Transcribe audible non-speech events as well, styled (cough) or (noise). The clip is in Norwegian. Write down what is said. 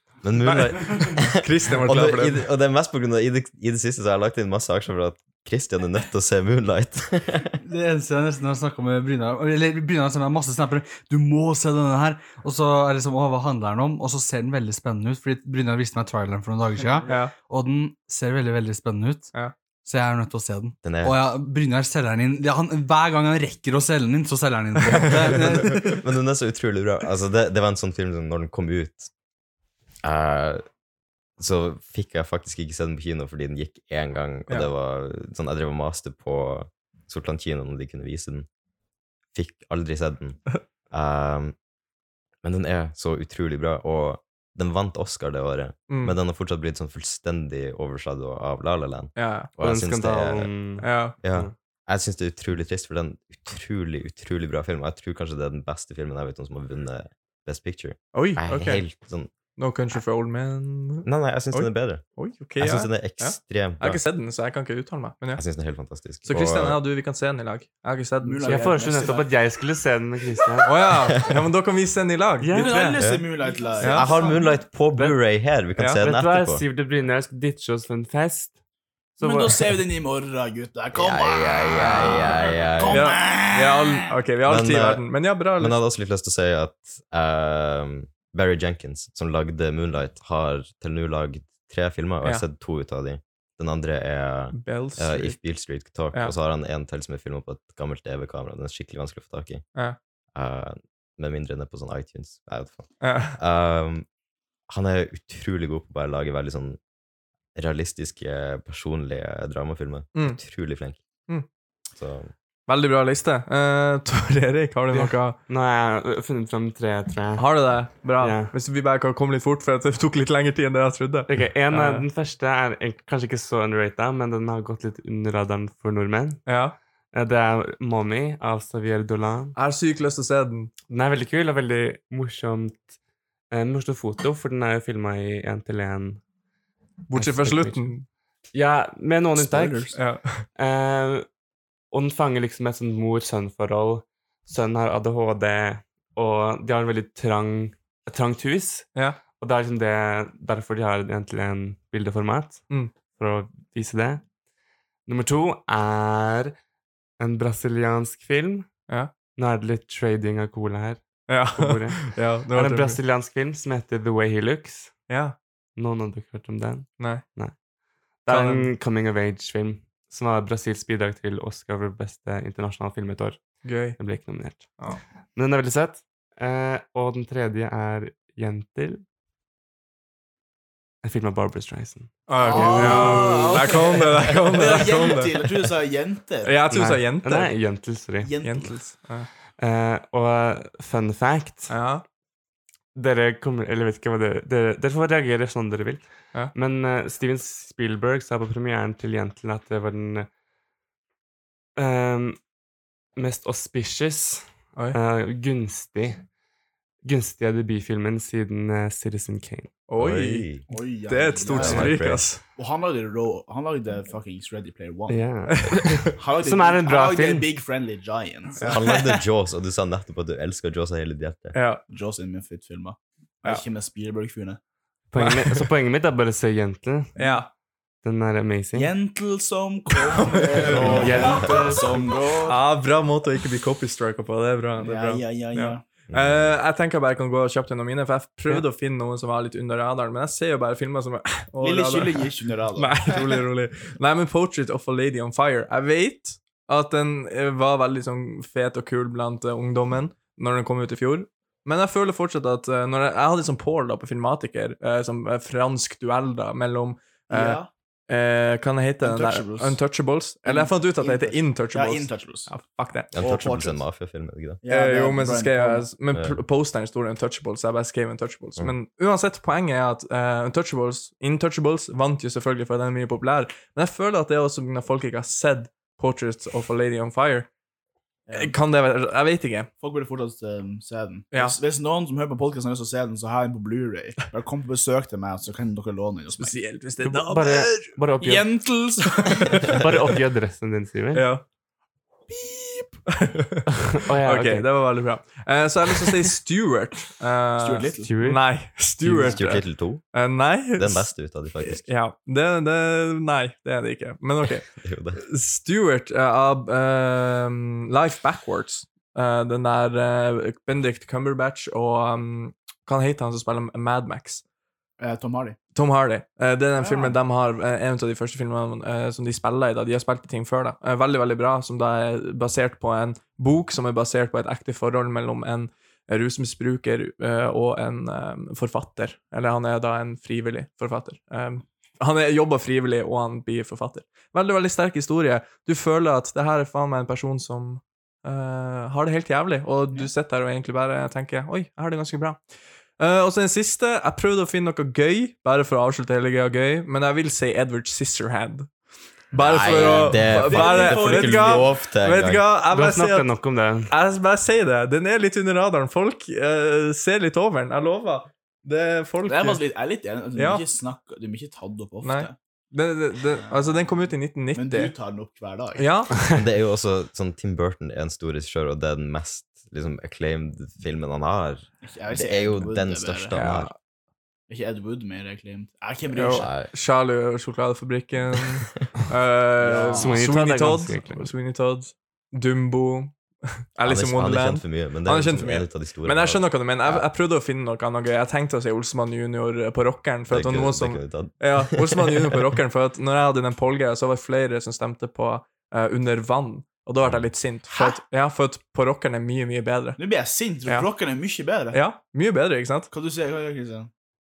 Men Moonlight Christian var og, klar for det, i, den. det- og det er mest på grunn av i det, i det siste så har jeg lagt inn masse aksjer for at Christian er nødt til å se (laughs) Moonlight. Det eneste jeg nesten har snakka med Brynar Eller Brynar sender meg masse snapper 'Du må se denne her!' Og så er det liksom, «Åh, hva handler den om? Og så ser den veldig spennende ut, fordi Brynar viste meg traileren for noen dager siden, (laughs) Ja. og den ser veldig veldig spennende ut. Ja. Så jeg er nødt til å se den. Den er, Og ja, Brynar selger den inn ja, han, Hver gang han rekker å selge den inn, så selger han inn. på en måte. men den er så utrolig bra. Altså, det, det var en sånn film som når den kom ut eh, Så fikk jeg faktisk ikke se den på kino fordi den gikk én gang, og Ja. det var sånn Jeg drev og maste på Sortland kino om de kunne vise den. Fikk aldri (laughs) sett den. Eh, men den er så utrolig bra, og den vant Oscar det året. Mm. Men den har fortsatt blitt sånn fullstendig overshadow av La La Land. ja. Og Og jeg den syns det er, skandalen ja. ja, jeg synes det er utrolig trist, for det er en utrolig, utrolig bra film. Og jeg tror kanskje det er den beste filmen jeg vet om som har vunnet Best Picture. Oi, Jeg er ok. helt sånn No country for old men Nei, nei, jeg syns Oi. den er bedre. Oi, ok. Jeg ja. syns den er ekstremt Jeg har bra. ikke sett den, så jeg kan ikke uttale meg. Men ja. Jeg syns den er helt fantastisk. Så Christian og jeg og du, vi kan se den i lag. Jeg har ikke sett den. Mulig så- Så jeg foreslo nettopp at jeg skulle se den med Christian. Å ja. ja, men da kan vi se den i lag. Ja. Vi vi kan tre. alle se Moonlight live. Ja. Jeg har Moonlight på Blu-ray her, vi kan Ja, se Vet den du hva, etterpå. Siv det Brynjar skal ditche oss for en fest. Så Men bare- da ser vi den i morgen, gutter. Kom Ja, ja, ja, ja, ja, ja. Kom Ja. an! Vi har all, ok, vi har all Men, tid i eh, verden. Men ja, bra. Men jeg Liksom. hadde også litt lyst til å si at ehm, Barry Jenkins, som lagde Moonlight, har til nå lagd tre filmer, og jeg har sett to ut av dem. Den andre er Bell Ja, Street. If Beale Street Could Talk, Ja. og så har han en til som er filma på et gammelt DV-kamera. Den er skikkelig vanskelig å få tak i. Ja. Eh, med mindre den er på sånn iTunes. Jeg vet faen. Ja. Um, han er utrolig god på bare å lage veldig sånn realistiske, personlige dramafilmer. Mm. Utrolig flink. Mm. Så Veldig bra liste. Eh, Tor Erik, har du Ja. noe? Nå har jeg funnet fram tre, tror jeg. Har du det? Bra. Ja. Hvis vi bare kan komme litt fort, for at det tok litt lengre tid enn det jeg trodde. Ok, en, av- Eh. Den første er egentlig kanskje ikke så underrated, men den har gått litt under radaren for nordmenn. Ja. Eh, Det er 'Mommy' av Xavier Dolan. Jeg har sykt lyst til å se den. Den er veldig kul og veldig morsomt eh, morsomt foto, for den er jo filma i én-til-én. Bortsett fra slutten. Ja, med noen unntak. Spoilers. Ja. Eh, og den fanger liksom et sånt mor-sønn-forhold. Sønnen har ADHD, og de har en veldig trang, et trangt hus. Ja. Og det er liksom det, derfor de har egentlig en bildeformat, Mm. for å vise det. Nummer to er en brasiliansk film. Ja. Nå er det litt trading av cola her. Ja. På bordet. (laughs) ja, nå Det er hørte en du. brasiliansk film som heter The Way He Looks. Ja. Noen hadde ikke hørt om den. Nei. Det Hva er er en coming of age-film som var Brasils bidrag til Oscar for beste internasjonale film et år. Gøy. Den ble ikke nominert. Ja. Men den er veldig søt. Eh, og den tredje er Jentil. En film av Barbara Streisand. Ah, ok. Ah, ja. Der kom det, der kom det. Det Der er kom jenter. det. Jeg tror du sa (laughs) jenter. Ja, jeg tror du sa Nei. jenter. Nei, Jentil, sorry. Jenter. Jentels. Ja. Eh, og fun fact Ja. Dere kommer, eller vet ikke hva dere Dere, dere får reagere sånn dere vil. Ja. Men eh, Steven Spielberg sa på premieren til Jentil at det var den eh, mest auspicious Oi. Eh, gunstig Gunstige debutfilmen siden eh, Citizen Kane. Oi. Oi, ja, Det er et stort ja. Ja. skrik, ass. Og han lagde Raw. Han lagde fuckings Ready Player (laughs) One. Yeah. Han lagde- Som er en bra han lagde film. Big Friendly Giant. han lagde Jaws, og du sa nettopp at du elsker Jaws av hele ditt hjerte. Ja. Jaws in Memphis-filmer. Jeg vet ikke med Spielberg-fyrene. Poenget mitt, så poenget mitt er bare å se jentene. ja. Den er amazing. Jentel som (laughs) kommer, og jenter som går. Ja, Bra måte å ikke bli copystrika på. Det er bra. Det er bra. Ja, ja, ja, ja. Ja. Mm. Eh, jeg tenker jeg bare kan gå kjapt gjennom mine, for jeg prøvde å finne noen som var litt under radaren, men jeg ser jo bare filmer som er over Lille radaren. kylling er ikke under radaren. (laughs) Nei, rolig, rolig. Nei, men Portrait of a Lady on Fire Jeg vet at den eh, var veldig sånn fet og kul blant eh, ungdommen når den kom ut i fjor. Men jeg føler fortsatt at eh, når jeg, jeg hadde sånn Paul da på Filmatiker, eh, som eh, fransk duell da mellom eh, Ja. eh, Hva den heter den Untouchables. der? Untouchables? Eller jeg fant ut at det heter Ja, Intouchables. Intouchables. Ja, fuck det. Den Og touchables er en Portraits. mafiafilm, er det ikke det? Ja, det Eh, er jo, men så Brian skrev jeg Palmer. Men Ja. pl- posteren sto det Untouchables, så jeg bare skrev Untouchables. Mm. Men uansett, poenget er at eh, Untouchables Intouchables vant jo selvfølgelig fordi den er mye populær, men jeg føler at det er også når folk ikke har sett Portraits of a Lady on Fire. Eh, Kan det være Jeg vet ikke. Folk burde fortsatt um, se den. Ja. Hvis, hvis noen som hører på podkasten har lyst til å se den, så har jeg den på Blu-ray Bare kom på besøk til meg, så kan dere låne den hos meg. Spesielt hvis det er Bare, damer. bare, (laughs) oppgi, Jentels! bare oppgi adressen din, Simen. Ja. Å, ja, (laughs) ok, ok. det var veldig bra. Eh, så jeg har lyst til å si Stuart. Eh, Stuart Little. Stuart. Nei. Stuart. Stuart Little 2. Eh, nei. Den beste ut av de, (laughs) faktisk. Ja. Det, det, nei, det er det ikke. Men ok. Det er jo det. Stuart eh, av eh, Life Backwards. Eh, den der eh, Benedict Cumberbatch og um, Hva heter han som spiller Madmax? Eh, Tom Hardy. Tom Hardy. Eh, det er den Ja. filmen de har, eh, en av de første filmene eh, som de spiller i. da. De har spilt i ting før. da. Eh, veldig veldig bra, som da er basert på en bok som er basert på et ekte forhold mellom en rusmisbruker eh, og en eh, forfatter. Eller han er da en frivillig forfatter. Eh, han er- jobber frivillig, og han blir forfatter. Veldig veldig sterk historie. Du føler at det her er faen meg en person som eh, har det helt jævlig, og du sitter der og egentlig bare tenker Oi, jeg har det ganske bra. Eh, og så den siste. Jeg prøvde å finne noe gøy, bare for å avslutte hele greia gøy, men jeg vil si Edward Scissorhand. Bare for å det, det, bare, får du Vet du ikke hva? lov til Vet du engang. hva? Jeg Du bare har sier at snakket nok om det. jeg bare sier det. Den er litt under radaren. Folk eh, ser litt over den. Jeg lover. Det er folk eh, Det er faktisk litt, jeg er litt enig. Altså, Du Ja. blir ikke, snakk- du blir ikke tatt opp ofte. Nei. Den- den- den- Altså, den kom ut i Men du 1990. tar den opp hver dag. Ja. Men Det er jo også sånn Tim Burton er en stor regissør, og det er den mest liksom, acclaimed filmen han har. Ikke- jeg vil si Det er jo Ed Wood den er største bedre. han Ja. har. Ikke Ed Wood mer reclaimed. Jeg kan bry Jo. seg. Nei. Charlie og (laughs) sjokoladefabrikken. eh, Sweeney Todd Sweeney er Todd. ganske ekkel. Sweeney Todd. Dumbo. (laughs) Alice in han, er, han er kjent Wonderland. for mye, men det Han er, er kjent liksom for mye. en ut av de store. Men jeg han har. skjønner hva du mener. Jeg, jeg prøvde å finne noe annet gøy. Jeg tenkte å si Olsmann junior eh, på rockeren. For at det Det var kunne- noen det som kunne vi tatt. Ja, Olsmann junior (laughs) på rockeren. For at når jeg hadde den polgreia, så var det flere som stemte på eh, Under vann. Og da ble jeg litt sint. For at, ja, for at på rockeren er mye, mye bedre. Nå blir jeg sint, for Ja. klokken er mye bedre. Ja, mye bedre, ikke sant? Hva du sier du, Kristian?